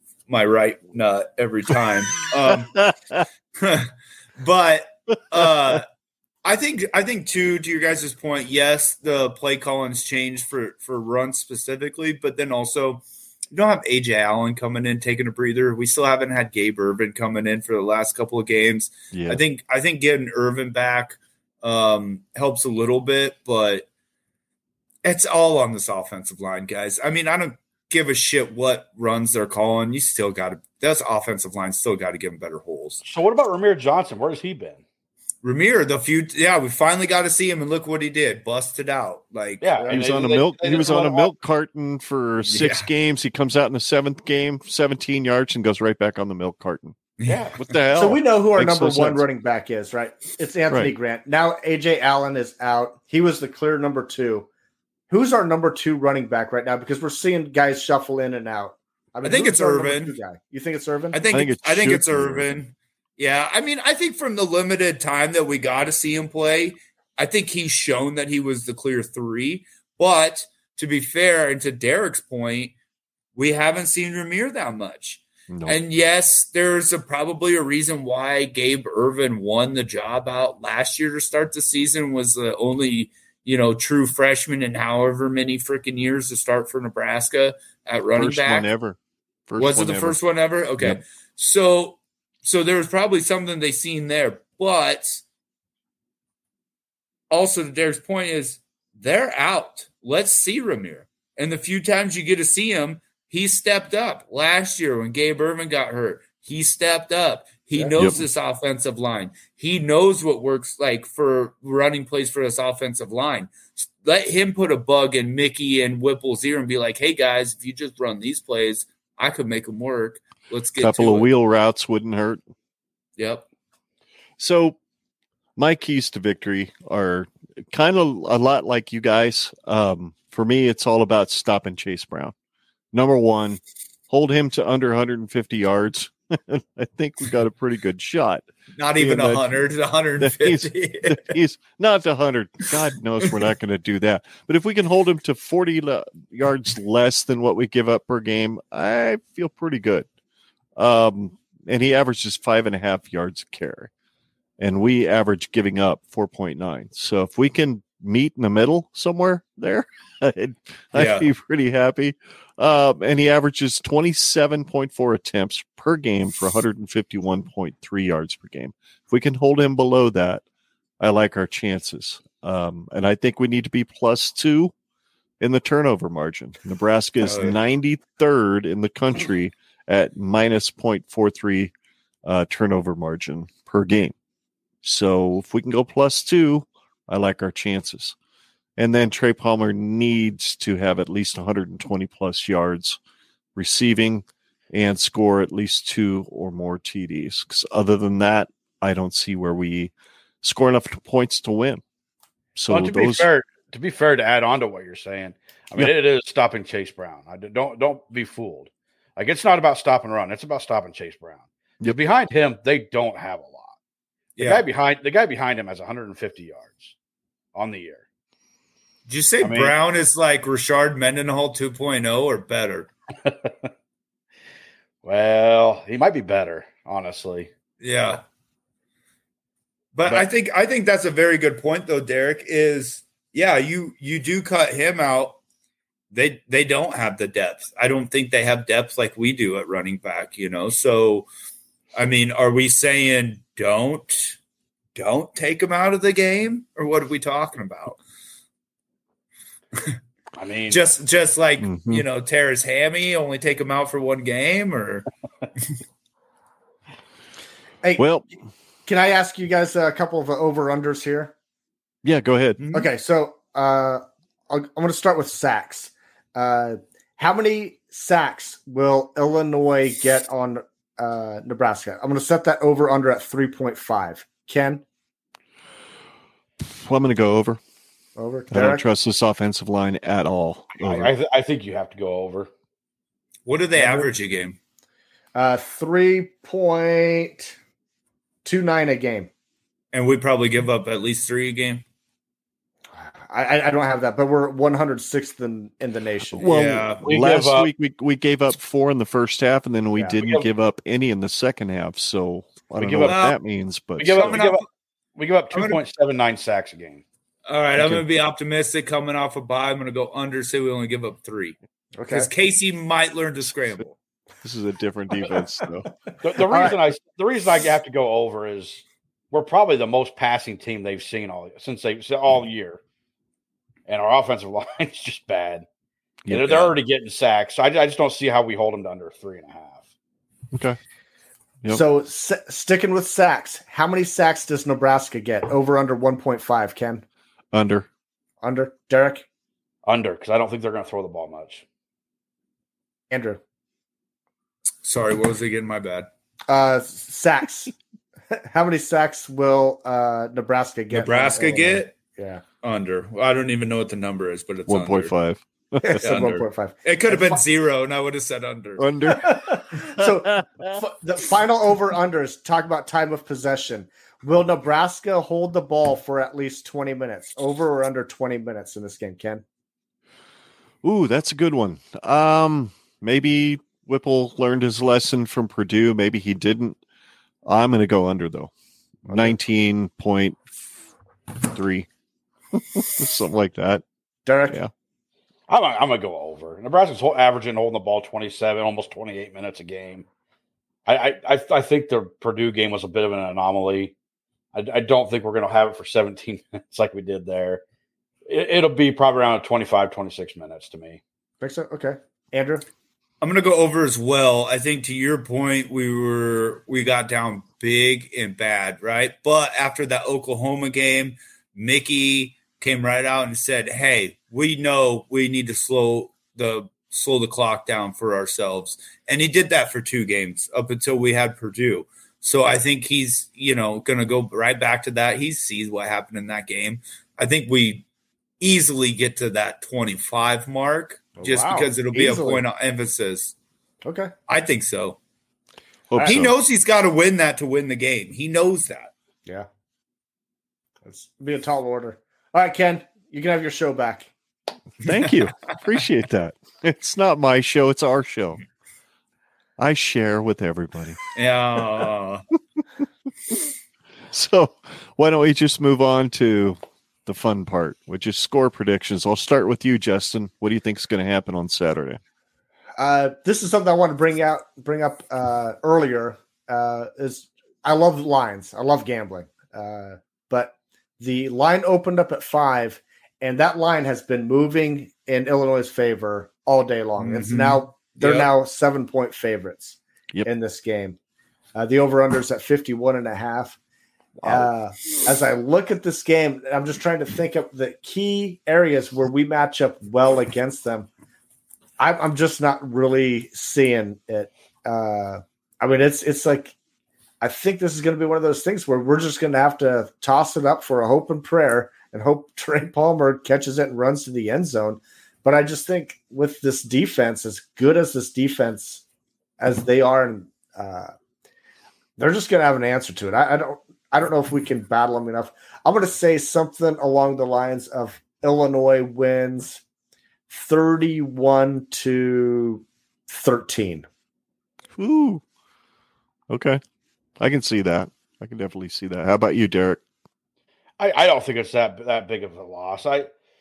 my right nut every time. Um, but uh, I think I think too to your guys' point, yes, the play calling's changed for for runs specifically, but then also you don't have Ajay Allen coming in taking a breather. We still haven't had Gabe Ervin coming in for the last couple of games. yeah. I think I think getting Ervin back um, helps a little bit, but it's all on this offensive line, guys. I mean, I don't give a shit what runs they're calling. You still got to. That's offensive line. Still got to give them better holes. So what about Rahmir Johnson? Where has he been? Rahmir, the few, yeah, we finally got to see him, and look what he did, busted out. Like, Yeah, he was on a they- milk. they He was on a run milk carton for six Yeah. games. He comes out in the seventh game, seventeen yards, and goes right back on the milk carton. Yeah, What the hell? So we know who our Makes number no one sense. running back is, right? It's Anthony Right. Grant. Now Ajay Allen is out. He was the clear number two. Who's our number two running back right now? Because we're seeing guys shuffle in and out. I think it's our Ervin. You think it's Ervin? I think I think it's, it I think it's be Ervin. Ervin. Yeah, I mean, I think from the limited time that we got to see him play, I think he's shown that he was the clear three. But to be fair, and to Derek's point, we haven't seen Rahmir that much. No. And yes, there's a, probably a reason why Gabe Ervin won the job out last year to start the season was the only you know true freshman in however many freaking years to start for Nebraska at running first back. one ever. First was it the ever. first one ever? Okay. Yep. So so there was probably something they seen there, but also to Derek's point is they're out. Let's see Rahmir. And the few times you get to see him, he stepped up. Last year when Gabe Ervin got hurt, he stepped up. He knows Yep. this offensive line. He knows what works like for running plays for this offensive line. Let him put a bug in Mickey and Whipple's ear and be like, "Hey guys, if you just run these plays, I could make them work. Let's get a couple of it." wheel routes wouldn't hurt. Yep. So my keys to victory are kind of a lot like you guys. Um, for me, it's all about stopping Chase Brown. Number one, hold him to under 150 yards. I think we got a pretty good shot. Not even a that- hundred, hundred and fifty. He's not to 100. God knows we're not going to do that. But if we can hold him to 40 le- yards less than what we give up per game, I feel pretty good. Um, and he averages five and a half yards a carry. And we average giving up 4.9. So if we can meet in the middle somewhere there, I'd, I'd be pretty happy. Um, and he averages 27.4 attempts per game for 151.3 yards per game. If we can hold him below that, I like our chances. Um, and I think we need to be plus two in the turnover margin. Nebraska is Oh, 93rd in the country at minus 0.43 uh, turnover margin per game. So if we can go plus two, I like our chances. And then Trey Palmer needs to have at least 120 plus yards receiving and score at least two or more TDs. 'Cause other than that, I don't see where we score enough points to win. So well, to be fair, to be fair, to add on to what you're saying, I mean, it is stopping Chase Brown. I don't don't be fooled. Like it's not about stop and run; it's about stopping Chase Brown. Yep. Behind him, they don't have a lot. The guy behind the guy behind him has 150 yards on the year. Did you say I mean- Brown is like Rashard Mendenhall 2.0 or better? Well, he might be better, honestly. Yeah. But, But- I think I think that's a very good point though, Derek, is yeah, you you do cut him out. They they don't have the depth. I don't think they have depth like we do at running back, you know. So I mean, are we saying don't don't take him out of the game or what are we talking about? I mean, Just just like, Mhm. you know, tear his hammy, only take him out for one game or Hey, well, can I ask you guys a couple of over unders here? yeah, go ahead. Mhm. Okay, so uh, I'll, I'm going to start with sacks. Uh, how many sacks will Illinois get on uh, Nebraska? I'm going to set that over under at 3.5. Ken, Well, I'm going to go over. over. I don't trust this offensive line at all. I, I, th- I think you have to go over. what do they Number- average a game? Uh, 3.29 a game. And we probably give up at least three a game. I, I- I don't have that, but we're 106th in, in the nation. Well, Yeah. We last give up- week we, we gave up four in the first half, and then we Yeah. Didn't give- give up any in the second half. So I We don't give know what up- that means, but We give up, we give up- up, we give up 2.79 sacks a game. All right, I'm going to be optimistic coming off a bye. I'm going to go under, say we only give up three. Okay. Because Casey might learn to scramble. this is a different defense. though. The, the All right. reason I the reason I have to go over is we're probably the most passing team they've seen all since they all year, and our offensive line is just bad. Yeah. And they're already getting sacks, so I, I just don't see how we hold them to under three and a half. Okay. Yep. So s- sticking with sacks, how many sacks does Nebraska get? Over under 1.5, Ken? Under. Under? Derek? Under because I don't think they're going to throw the ball much. Andrew? Sorry, what was it again? My bad. Uh, sacks. how many sacks will uh, Nebraska get? Nebraska get Yeah. Under. Well, I don't even know what the number is, but it's One point under. five. It's a 1.5. It could have been Fi- zero, and I would have said under. Under. so f- the final over unders talk about time of possession. Will Nebraska hold the ball for at least 20 minutes? Over or under 20 minutes in this game, Ken? Ooh, that's a good one. Um, maybe Whipple learned his lesson from Purdue. Maybe he didn't. I'm going to go under though. Nineteen point three, something like that. Derek? Yeah. I'm, I'm going to go over. Nebraska's hol- averaging holding the ball 27, almost 28 minutes a game. I, I, I, I think the Purdue game was a bit of an anomaly. I, I don't think we're going to have it for 17 minutes like we did there. It, it'll be probably around 25, 26 minutes to me. Think so? Okay. Andrew? I'm gonna go over as well. I think to your point, we were we got down big and bad, right? But after that Oklahoma game, Mickey came right out and said, "Hey, we know we need to slow the slow the clock down for ourselves," and he did that for two games up until we had Purdue. So I think he's you know gonna go right back to that. He sees what happened in that game. I think we easily get to that 25 mark oh, just Wow. because it'll be Easily. a point of emphasis. Okay. I think so. Hope He so. knows he's got to win that to win the game. He knows that. Yeah. That's be a tall order. All right, Ken, you can have your show back. Thank you. Appreciate that. It's not my show, it's our show. I share with everybody. Yeah. So why don't we just move on to the fun part, which is score predictions. I'll start with you, Justin. What do you think is going to happen on Saturday? Uh, this is something I want to bring out, bring up uh, earlier. Uh, is I love lines. I love gambling, uh, but the line opened up at five, and that line has been moving in Illinois' favor all day long. It's Mhm. now they're Yep. now seven point favorites Yep. in this game. Uh, the over under is at 51 and a half. Uh, as I look at this game, I'm just trying to think of the key areas where we match up well against them. I'm, I'm just not really seeing it. Uh, I mean, it's it's like I think this is going to be one of those things where we're just going to have to toss it up for a hope and prayer and hope Trey Palmer catches it and runs to the end zone. But I just think with this defense, as good as this defense as they are, and uh, they're just going to have an answer to it. I, I don't. I don't know if we can battle them enough. I'm going to say something along the lines of Illinois wins 31 to 13. Ooh. Okay. I can see that. I can definitely see that. How about you, Derek? I, I don't think it's that that big of a loss. I